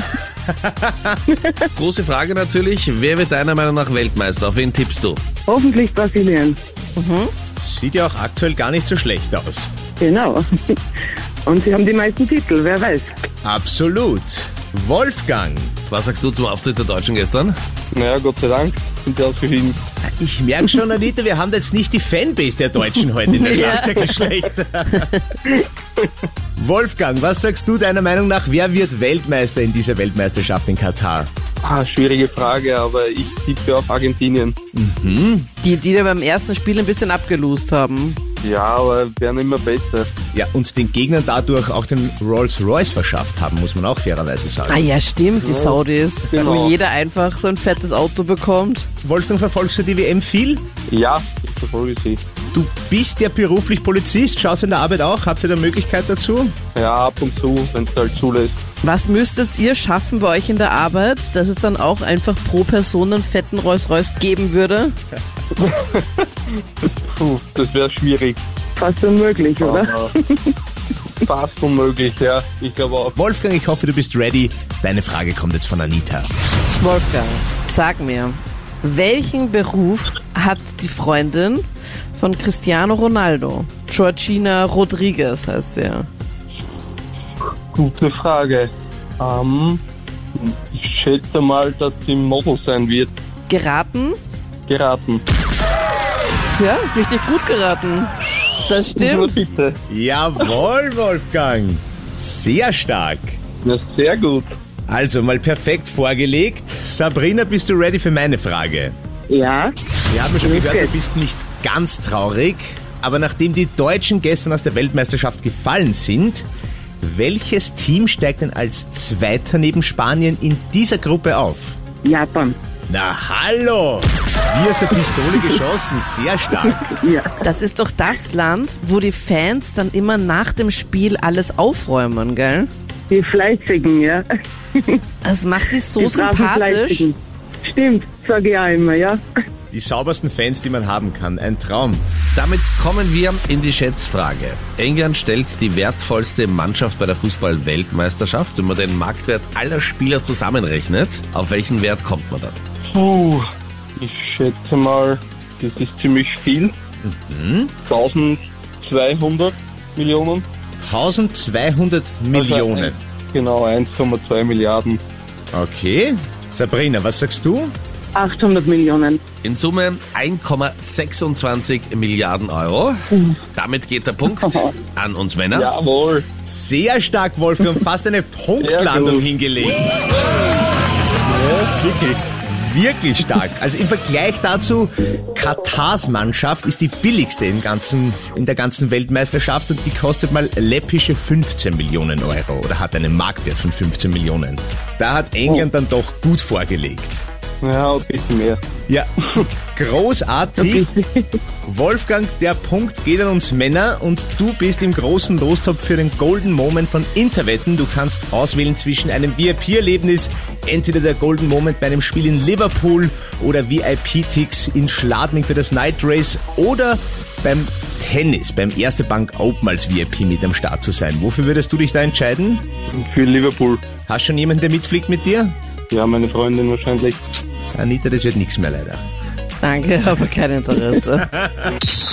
Große Frage natürlich, wer wird deiner Meinung nach Weltmeister? Auf wen tippst du? Hoffentlich Brasilien. Sieht ja auch aktuell gar nicht so schlecht aus. Genau. Und sie haben die meisten Titel, wer weiß. Absolut. Wolfgang. Was sagst du zum Auftritt der Deutschen gestern? Naja, Gott sei Dank sind sie ausgeschieden. Ich merke schon, Anita, wir haben da jetzt nicht die Fanbase der Deutschen heute in der Schlacht der Geschlechter. Wolfgang, was sagst du deiner Meinung nach, wer wird Weltmeister in dieser Weltmeisterschaft in Katar? Ah, schwierige Frage, aber ich tippe auf Argentinien. Die, die da beim ersten Spiel ein bisschen abgelost haben. Ja, aber werden immer besser. Ja, und den Gegnern dadurch auch den Rolls-Royce verschafft haben, muss man auch fairerweise sagen. Ah ja, stimmt, die Saudis. Genau. Wo jeder einfach so ein fettes Auto bekommt. Wolfgang, verfolgst du die WM viel? Ja, ich verfolge sie. Du bist ja beruflich Polizist, schaust in der Arbeit auch, habt ihr da Möglichkeit dazu? Ja, ab und zu, wenn es halt zulässt. Was müsstet ihr schaffen bei euch in der Arbeit, dass es dann auch einfach pro Person einen fetten Rolls-Royce geben würde? Puh, das wäre schwierig. Fast unmöglich, oder? Aber fast unmöglich, ja. Ich glaube auch. Wolfgang, ich hoffe, du bist ready. Deine Frage kommt jetzt von Anita. Wolfgang, sag mir, welchen Beruf hat die Freundin von Cristiano Ronaldo? Georgina Rodriguez heißt sie. ja. Gute Frage. Ähm, ich schätze mal, dass sie Model sein wird. Geraten? Geraten. Ja, richtig gut geraten. Das Nur stimmt. bitte. Jawohl, Wolfgang. Sehr stark. Ja, sehr gut. Also mal perfekt vorgelegt. Sabrina, bist du ready für meine Frage? Ja. Wir haben schon gehört, du bist nicht ganz traurig, aber nachdem die Deutschen gestern aus der Weltmeisterschaft gefallen sind, welches Team steigt denn als Zweiter neben Spanien in dieser Gruppe auf? Japan. Na hallo! Wie aus der Pistole geschossen, sehr stark. Ja. Das ist doch das Land, wo die Fans dann immer nach dem Spiel alles aufräumen, gell? Die Fleißigen, ja. Das macht die so die braven sympathisch. Fleißigen. Stimmt, sage ich auch immer, ja. Die saubersten Fans, die man haben kann, ein Traum. Damit kommen wir in die Schätzfrage. England stellt die wertvollste Mannschaft bei der Fußball-Weltmeisterschaft. Wenn man den Marktwert aller Spieler zusammenrechnet, auf welchen Wert kommt man dann? Puh, ich schätze mal, das ist ziemlich viel. 1200 Millionen. 1200 Millionen. Genau, 1,2 Milliarden. Okay. Sabrina, was sagst du? 800 Millionen. In Summe 1,26 Milliarden Euro. Damit geht der Punkt an uns Männer. Jawohl. Sehr stark, Wolfgang, fast eine Punktlandung gut. hingelegt. wirklich. Wirklich stark. Also im Vergleich dazu, Katars Mannschaft ist die billigste im ganzen, in der ganzen Weltmeisterschaft und die kostet mal läppische 15 Millionen Euro oder hat einen Marktwert von 15 Millionen. Da hat England dann doch gut vorgelegt. Ja, ein bisschen mehr. Ja, großartig. Wolfgang, der Punkt geht an uns Männer und du bist im großen Lostop für den Golden Moment von Interwetten. Du kannst auswählen zwischen einem VIP-Erlebnis, entweder der Golden Moment bei einem Spiel in Liverpool oder VIP-Ticks in Schladming für das Night Race oder beim Tennis, beim Erste Bank Open als VIP mit am Start zu sein. Wofür würdest du dich da entscheiden? Für Liverpool. Hast schon jemanden, der mitfliegt mit dir? Ja, meine Freundin wahrscheinlich. Anita, das wird nichts mehr leider. Danke, aber kein Interesse.